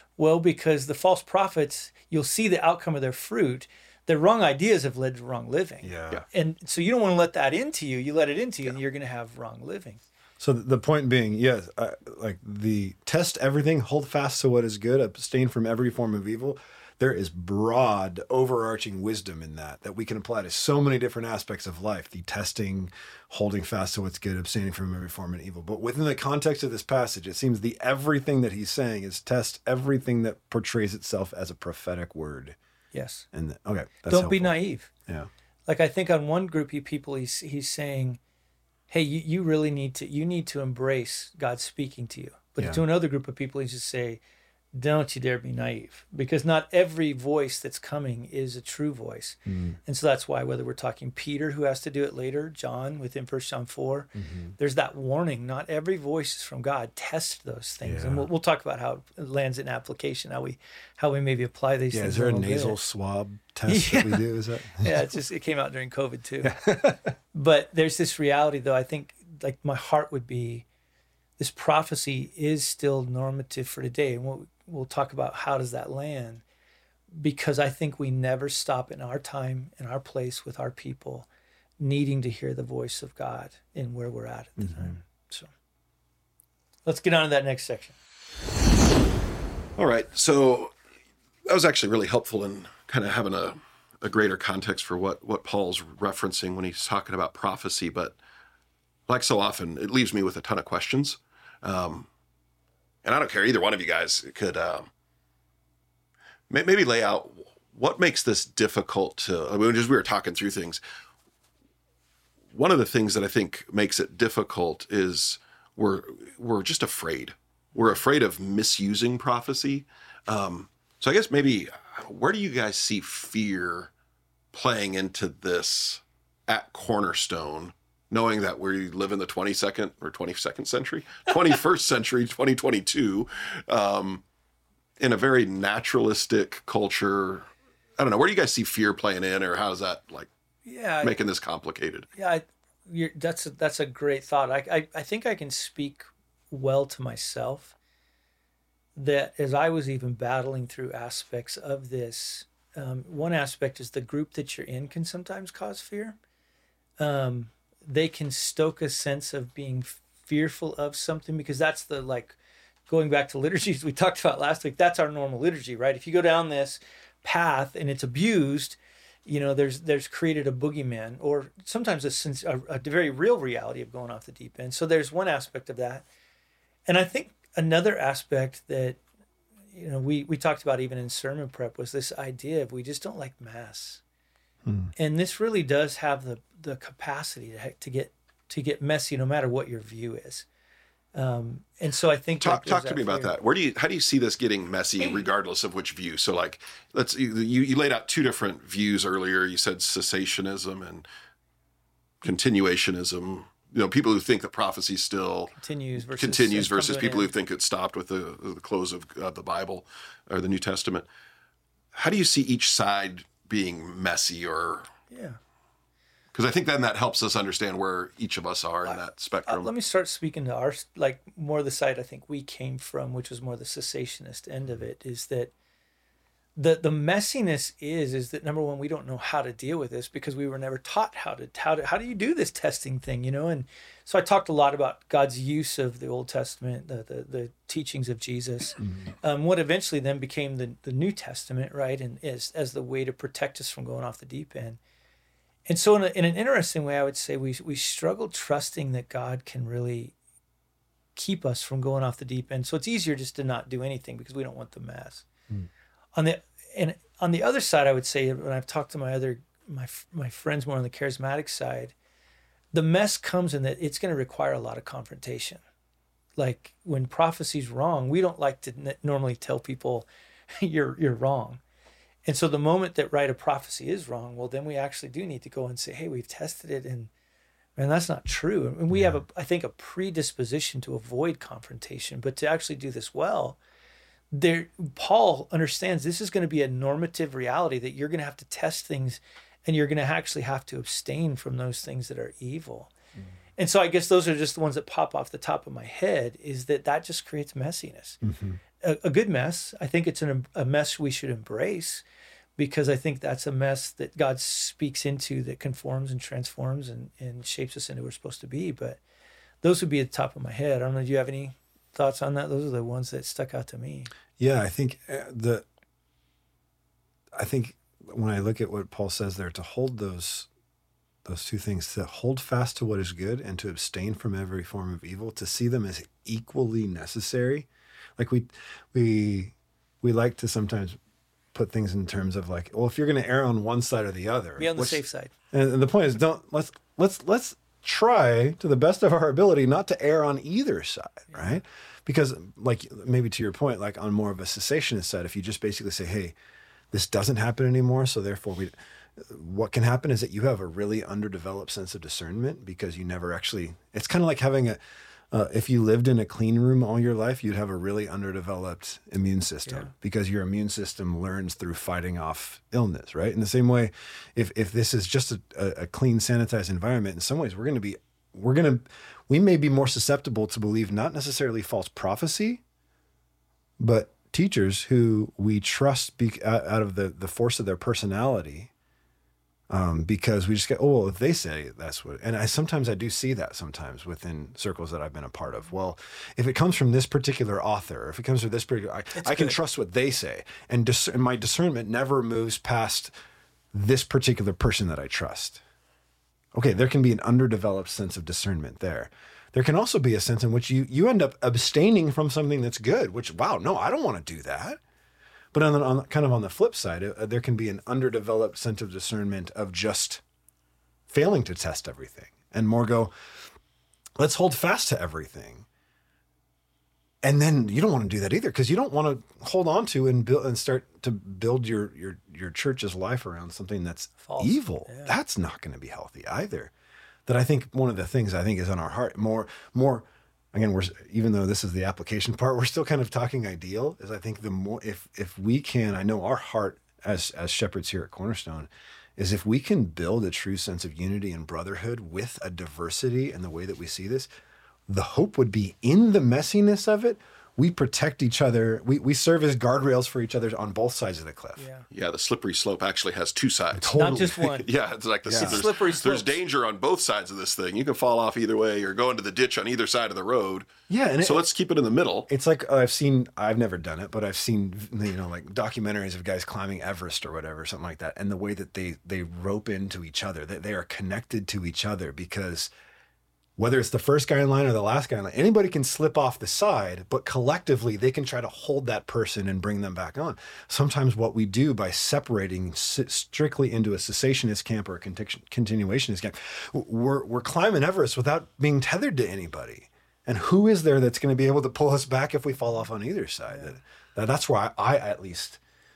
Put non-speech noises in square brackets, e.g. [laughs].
Well, because the false prophets, you'll see the outcome of their fruit. Their wrong ideas have led to wrong living. Yeah. Yeah. And so you don't want to let that into you. You let it into you, and you're going to have wrong living. So the point being, yes, uh, like the test everything, hold fast to what is good, abstain from every form of evil. There is broad, overarching wisdom in that that we can apply to so many different aspects of life. The testing, holding fast to what's good, abstaining from every form of evil. But within the context of this passage, it seems the everything that he's saying is test everything that portrays itself as a prophetic word. Yes. And okay, that's don't be naive. Yeah. Like I think on one group of people, he's he's saying, "Hey, you, you really need to you need to embrace God speaking to you." But Yeah. to another group of people, he's just say, "Don't you dare be naive," because not every voice that's coming is a true voice, Mm. and so that's why whether we're talking Peter, who has to do it later, John within First John 4 Mm-hmm. there's that warning. Not every voice is from God. Test those things, and we'll, we'll talk about how it lands in application, how we how we maybe apply these Yeah. things. Is there a little bit nasal swab test that we [laughs] do? Is that? [laughs] yeah, it's just it came out during COVID too. [laughs] but there's this reality though. I think like my heart would be this prophecy is still normative for today. And we'll we'll talk about how does that land. Because I think we never stop in our time, in our place with our people, needing to hear the voice of God in where we're at at the time. So let's get on to that next section. All right. So that was actually really helpful in kind of having a, a greater context for what, what Paul's referencing when he's talking about prophecy. But like so often, it leaves me with a ton of questions. Um, and I don't care, either one of you guys could um, may- maybe lay out what makes this difficult to, I mean, just we were talking through things. One of the things that I think makes it difficult is we're we're just afraid. We're afraid of misusing prophecy. Um, so I guess maybe where do you guys see fear playing into this at Cornerstone, knowing that we live in the 22nd or 22nd century, [laughs] 21st century, 2022, um, in a very naturalistic culture? I don't know. Where do you guys see fear playing in, or how's that like Yeah, making this complicated? Yeah, I, you're, that's a, that's a great thought. I, I I think I can speak well to myself. that as I was even battling through aspects of this, um, one aspect is the group that you're in can sometimes cause fear. Um, they can stoke a sense of being fearful of something because that's the like going back to liturgies [laughs] we talked about last week. That's our normal liturgy, right? If you go down this path and it's abused, you know, there's there's created a boogeyman or sometimes a, a, a very real reality of going off the deep end. So there's one aspect of that, and I think another aspect that you know we we talked about even in sermon prep was this idea of we just don't like mass hmm. and this really does have the the capacity to, to get to get messy no matter what your view is um, and so I think talk talk to me about that. Where do you how do you see this getting messy, regardless of which view? So like, let's you you laid out two different views earlier. You said cessationism and continuationism you know people who think that prophecy still continues versus continues versus people who think it stopped with the, the close of, of the Bible or the New Testament. How do you see each side being messy or yeah? Because I think then that helps us understand where each of us are in that spectrum. Uh, let me start speaking to our like more the side I think we came from, which was more the cessationist end of it. Is that the the messiness is is that number one we don't know how to deal with this because we were never taught how to how to how do you do this testing thing you know? And so I talked a lot about God's use of the Old Testament the the, the teachings of Jesus. Mm-hmm. um, what eventually then became the the New Testament right? And as as the way to protect us from going off the deep end. And so in, a, in an interesting way I would say we we struggle trusting that God can really keep us from going off the deep end. So it's easier just to not do anything because we don't want the mess. Mm on the and on the other side, I would say when I've talked to my other my my friends more on the charismatic side, the mess comes in that it's going to require a lot of confrontation. Like when prophecy's wrong, we don't like to n- normally tell people [laughs] you're you're wrong. And so the moment that right a prophecy is wrong, well then we actually do need to go and say, "Hey, we've tested it and man, that's not true." And we yeah. have a I think a predisposition to avoid confrontation, but to actually do this well, there Paul understands this is going to be a normative reality that you're going to have to test things and you're going to actually have to abstain from those things that are evil. Mm. And so I guess those are just the ones that pop off the top of my head is that that just creates messiness. Mm-hmm. A, a, good mess. I think it's an, a mess we should embrace because I think that's a mess that God speaks into that conforms and transforms and, and shapes us into who we're supposed to be. But those would be at the top of my head. I don't know. Do you have any thoughts on that? Those are the ones that stuck out to me. Yeah, I think uh, the I think when I look at what Paul says there to hold those those two things to hold fast to what is good and to abstain from every form of evil to see them as equally necessary like we we we like to sometimes put things in terms of like well if you're going to err on one side or the other be on the safe side and the point is don't let's let's let's try to the best of our ability not to err on either side, right? Because, like, maybe to your point, like on more of a cessationist side, if you just basically say, hey, this doesn't happen anymore, so therefore we, what can happen is that you have a really underdeveloped sense of discernment because you never actually, it's kind of like having a, uh, if you lived in a clean room all your life, you'd have a really underdeveloped immune system yeah. because your immune system learns through fighting off illness, right? In the same way, if if this is just a, a clean, sanitized environment, in some ways, we're going to be, we're going to, we may be more susceptible to believe not necessarily false prophecy, but teachers who we trust be, out of the the force of their personality um, because we just get oh well if they say that's what and I sometimes I do see that sometimes within circles that I've been a part of. Well if it comes from this particular author if it comes from this particular I, I can trust what they say. And, dis- and my discernment never moves past this particular person that I trust. Okay there can be an underdeveloped sense of discernment there. There can also be a sense in which you you end up abstaining from something that's good which wow no I don't want to do that but on, the, on kind of on the flip side, uh, there can be an underdeveloped sense of discernment of just failing to test everything and more go, let's hold fast to everything. And then you don't want to do that either because you don't want to hold on to and build and start to build your your your church's life around something that's False. evil. Yeah. That's not going to be healthy either. That I think one of the things I think is on our heart more more again we're even though this is the application part [laughs] we're still kind of talking ideal is i think the more if if we can i know our heart as as shepherds here at cornerstone is if we can build a true sense of unity and brotherhood with a diversity in the way that we see this the hope would be in the messiness of it we protect each other. We, we serve as guardrails for each other on both sides of the cliff. Yeah. Yeah, the slippery slope actually has two sides. Not just one. [laughs] Yeah, it's like the Yeah. there's, Slippery there's danger on both sides of this thing. You can fall off either way or go into the ditch on either side of the road. Yeah, and so it- let's keep it in the middle. It's like uh, I've seen. I've never done it, but I've seen you know like documentaries of guys climbing Everest or whatever, something like that, and the way that they they rope into each other, that they are connected to each other because whether it's the first guy in line or the last guy in line, anybody can slip off the side, but collectively they can try to hold that person and bring them back on. Sometimes what we do by separating strictly into a cessationist camp or a continuationist camp, we're we're climbing Everest without being tethered to anybody. And who is there that's going to be able to pull us back if we fall off on either side? That, that- that's why I, at least